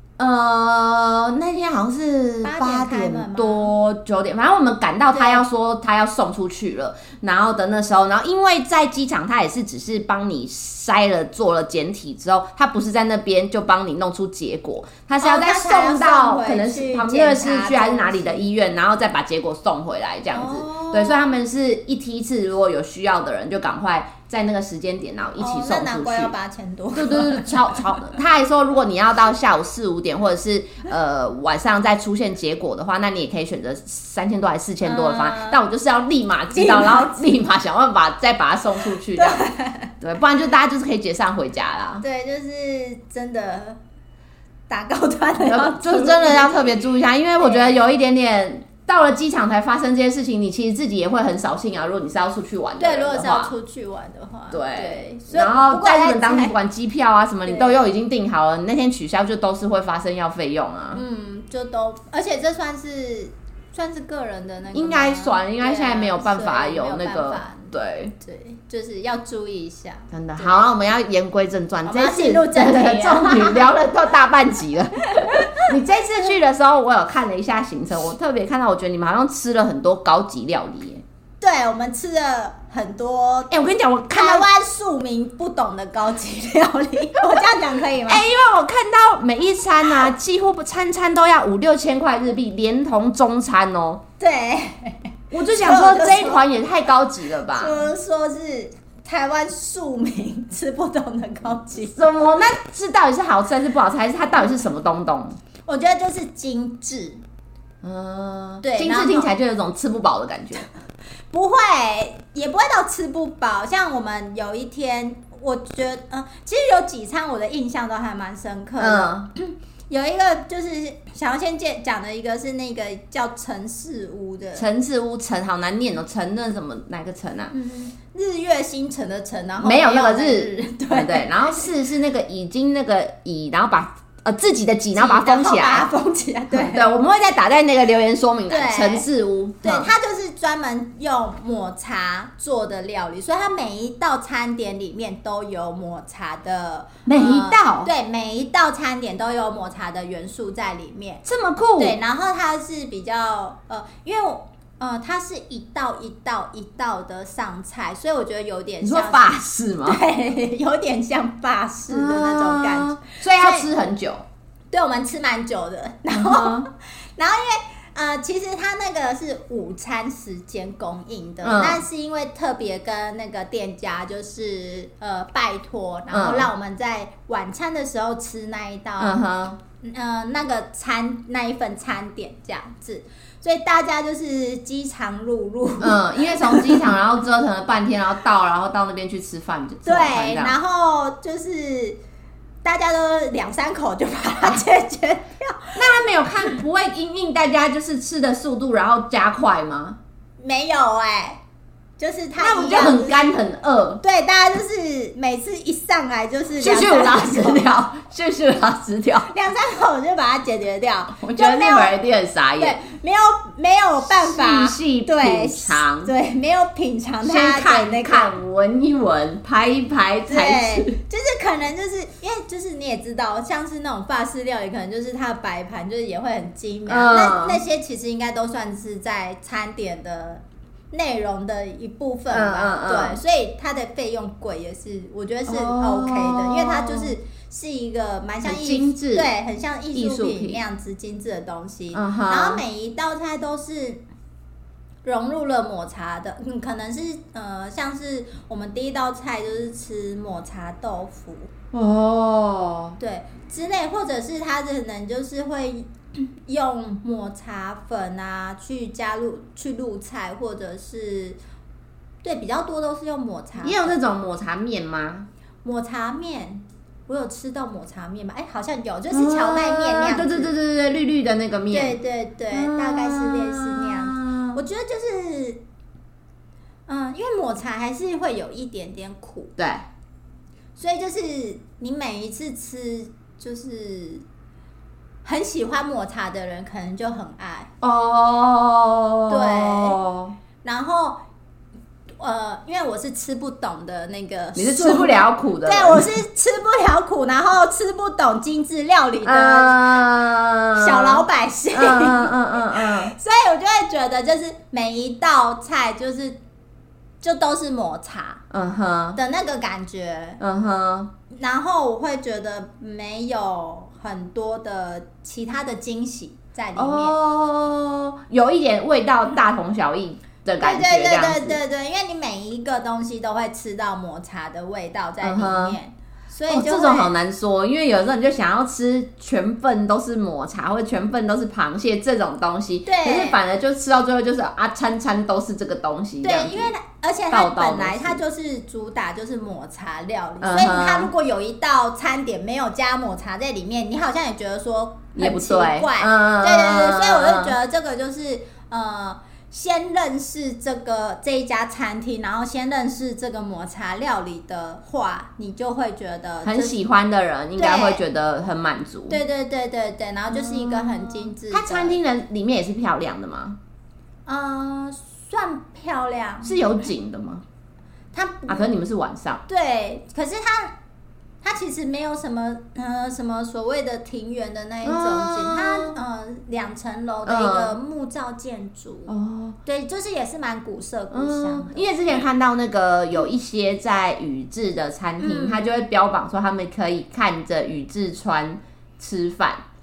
呃，那天好像是八八点开门吗点多九点，反正我们赶到他要说他要送出去了，然后的那时候，然后因为在机场他也是只是帮你筛了做了检体之后，他不是在那边就帮你弄出结果，他是要哦再他才要送到送回可能去是旁边的市检查区还是哪中里的医院，然后再把结果送回来这样子。哦对，所以他们是一梯次，如果有需要的人就赶快在那个时间点，然后一起哦送那出去。难怪要八千多，对对对，超超。他还说，如果你要到下午四五点，或者是呃晚上再出现结果的话，那你也可以选择三千多还是四千多的方案。嗯但我就是要立马知道，立马然后立马想办法再把它送出去，这样对，不然就大家就是可以解散回家啦。对，就是真的打高 端的然要后注呃意，就是真的要特别注意一下，因为我觉得有一点点。到了机场才发生这些事情，你其实自己也会很扫兴啊。如果你是要出去玩的对，人如的果话，是要出去玩的话，对对，所以然不后过还在日本当地在不管机票啊什么，你都对有已经订好了，你那天取消就都是会发生要费用啊。嗯，就都，而且这算是算是个人的那个吗，应该算，应该对啊现在没有办法所以没有有那个办法对，对，就是要注意一下。真的对好，那我们要言归正传，我们这要次进入正题啊对了终于聊了都大半集 了。你这次去的时候，我有看了一下行程，我特别看到，我觉得你们好像吃了很多高级料理耶。对我们吃了很多哎、我跟你讲，我看台到。湾庶民不懂的高级料理，我这样讲可以吗？哎、因为我看到每一餐啊，几乎不餐餐都要五六千块日币，连同中餐哦、对，我就想说这一团也太高级了吧？就是说是台湾庶民吃不懂的高级，怎么？那这到底是好吃还是不好吃？还是它到底是什么东东？我觉得就是精致，嗯，对精然致后听起来就有一种吃不饱的感 觉。不会，也不会到吃不饱。像我们有一天，我觉得，嗯、其实有几餐我的印象都还蛮深刻的。嗯，有一个就是想要先介讲的一个是那个叫陈世屋的，陈志屋陈好难念哦，陈那什么哪个陈啊？嗯，日月星辰的辰，然后没有那个没日日，对对对，然后是是那个已经那个乙，然后把呃自己的己，然后把它封起来。然啊后把它封起来，对。 对，我们会再打在那个留言说明栏。对陈志屋，对，嗯它就是专门用抹茶做的料理，所以它每一道餐点里面都有抹茶的每一道呃对，每一道餐点都有抹茶的元素在里面。这么酷，对，然后它是比较呃，因为我呃，它是一道一道一道的上菜，所以我觉得有点你说像法式吗？ 对，有点像法式的那种感觉。啊，所以要所以吃很久。对我们吃蛮久的， 然后嗯呃，其实它那个是午餐时间供应的，嗯但是因为特别跟那个店家就是呃拜托，然后嗯让我们在晚餐的时候吃那一道，哼，呃那个餐那一份餐点这样子，所以大家就是饥肠辘辘。 嗯，因为从机场然后折腾了半天，然后到然后到那边去吃饭，就吃晚餐对，这样然后就是大家都两三口就把它解决。那他没有看，不会因应大家就是吃的速度，然后加快吗？没有哎、就是他那不就一样很干很饿？对，大家就是每次一上来就是啊咻两咻拉三十口， 条，咻咻拉十条。两三口就把它解决掉。我觉得就没日有本人一定很傻对眼，，没有没有办法细细对品尝对，没有品尝先它的看那一个。看，闻一闻，拍一拍才吃。，对就是可能就是因为就是你也知道，像是那种法式料理，可能就是它的摆盘就是也会很精美。啊嗯那那些其实应该都算是在餐点的内容的一部分吧。嗯嗯嗯对，所以它的费用贵也是，我觉得是哦 OK 的，因为它就是是一个蛮像很艺精致对，很像艺艺术术品品那样子精致的东西。嗯哼然后每一道菜都是。融入了抹茶的，嗯，可能是呃，像是我们第一道菜就是吃抹茶豆腐，哦，对，之类，或者是它可能就是会用抹茶粉啊去加入去入菜，或者是对比较多都是用抹茶也有那种抹茶面吗？抹茶面。我有吃到抹茶面吧？哎、好像有，就是荞麦面那啊样对子、对对对对，绿绿的那个面，对对对，大概是类似那样子。样。我觉得就是，嗯，因为抹茶还是会有一点点苦，对，所以就是你每一次吃，就是很喜欢抹茶的人，可能就很爱。哦，然后，呃，因为我是吃不懂的那个，你是吃不。了苦的对人，，我是吃不了苦，然后吃不懂精致料理啊的嗯小老百姓，嗯嗯嗯嗯嗯， 所以我就会觉得，就是每一道菜就是就都是抹茶嗯哼，的那个感觉，嗯哼，然后我会觉得没有很多的其他的惊喜在里面。哦，有一点味道大同小异的对感觉，对这样对对子对对，因为你每一个东西都会吃到抹茶的味道在里嗯面，所以哦，就这会种好难说，因为有时候你就想要吃全份都是抹茶或者全份都是螃蟹这种东西，对可是反而就吃到最后就是啊，餐餐都是这个东西，这样对，子因为它而且道它道本都来是它就是主打就是抹茶料理，嗯哼所以它如果有一道餐点没有加抹茶在里面，你好像也觉得说也很不奇对，怪。嗯对对对，所以我就觉得，得这个就是呃。先认识这个这一家餐厅，然后先认识这个抹茶料理的话，你就会觉得很这喜欢的人应该会觉得很满足。，对对对对对，然后就是一个很精致的。它餐厅的里面也是漂亮的吗？嗯、算漂亮，是有景的吗？它啊，可是你们是晚上，对，可是它它其实没有什么呃什么所谓的庭园的那一种景，嗯它呃两层楼的一个木造建筑，哦，对，就是也是蛮古色古香嗯的，，因为之前看到那个有一些在宇治的餐厅，嗯它就会标榜说他们可以看着宇治川吃饭，